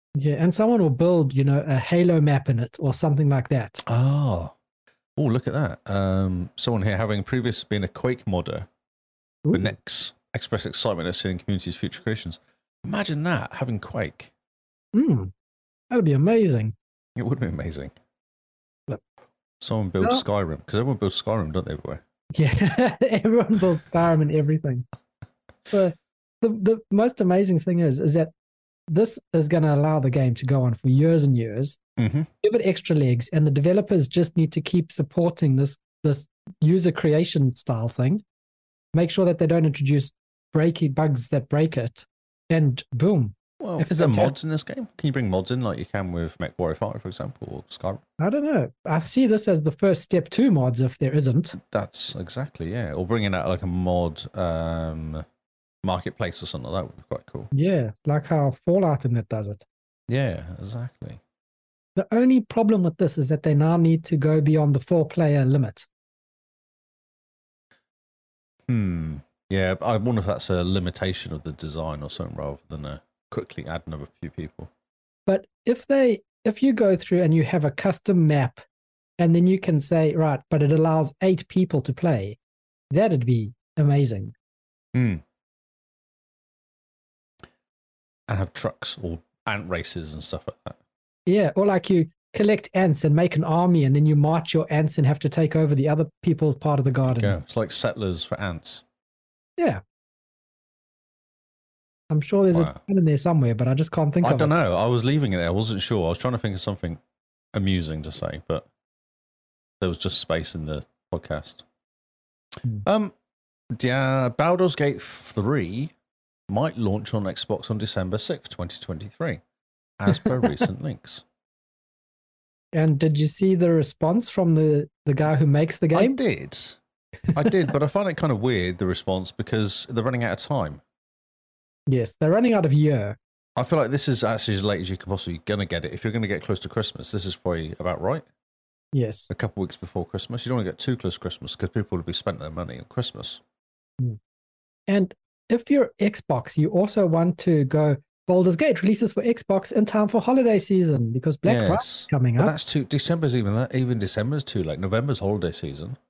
yeah, and someone will build, you know, a Halo map in it or something like that. Ah. Oh, oh, look at that. Um, someone here having previously been a Quake modder, Ooh. but next expressed excitement at seeing community's future creations. Imagine that having Quake. Mm, that'd be amazing. It would be amazing. Yep. Someone builds No. Skyrim because everyone builds Skyrim, don't they? Everywhere. Yeah, everyone builds Skyrim and everything. So the the most amazing thing is is that this is going to allow the game to go on for years and years. Mm-hmm. Give it extra legs, and the developers just need to keep supporting this this user creation style thing. Make sure that they don't introduce breaky bugs that break it, and boom. Well, If is there it's okay. mods in this game? Can you bring mods in like you can with MechWarrior 5, for example, or Skyrim? I don't know. I see this as the first step to mods if there isn't. That's exactly yeah. Or bringing out like a mod um, marketplace or something like that would be quite cool. Yeah, like how Fallout and that does it. Yeah, exactly. The only problem with this is that they now need to go beyond the four player limit. Hmm. Yeah, but I wonder if that's a limitation of the design or something rather than a quickly add another few people. But if they if you go through and you have a custom map and then you can say, right, but it allows eight people to play, that'd be amazing. Hmm. And have trucks or ant races and stuff like that. Yeah. Or like you collect ants and make an army and then you march your ants and have to take over the other people's part of the garden. Yeah, it's like settlers for ants. Yeah. I'm sure there's Wow. a plan in there somewhere, but I just can't think I of don't it. know. I was leaving it there. I wasn't sure. I was trying to think of something amusing to say, but there was just space in the podcast. Hmm. Um, yeah, Baldur's Gate 3 might launch on Xbox on December 6th, 2023, as per recent links. And did you see the response from the the guy who makes the I game? did. I did, but I find it kind of weird, the response, because they're running out of time. Yes, they're running out of year. I feel like this is actually as late as you can possibly gonna get it. If you're gonna get close to Christmas, this is probably about right. Yes. a couple weeks before Christmas. You don't want to get too close to Christmas because people will be spent their money on Christmas. And if you're Xbox, you also want to go Baldur's Gate releases for Xbox in time for holiday season because Black Friday Yes. is coming But up. that's too December's even that even December's too late. November's holiday season.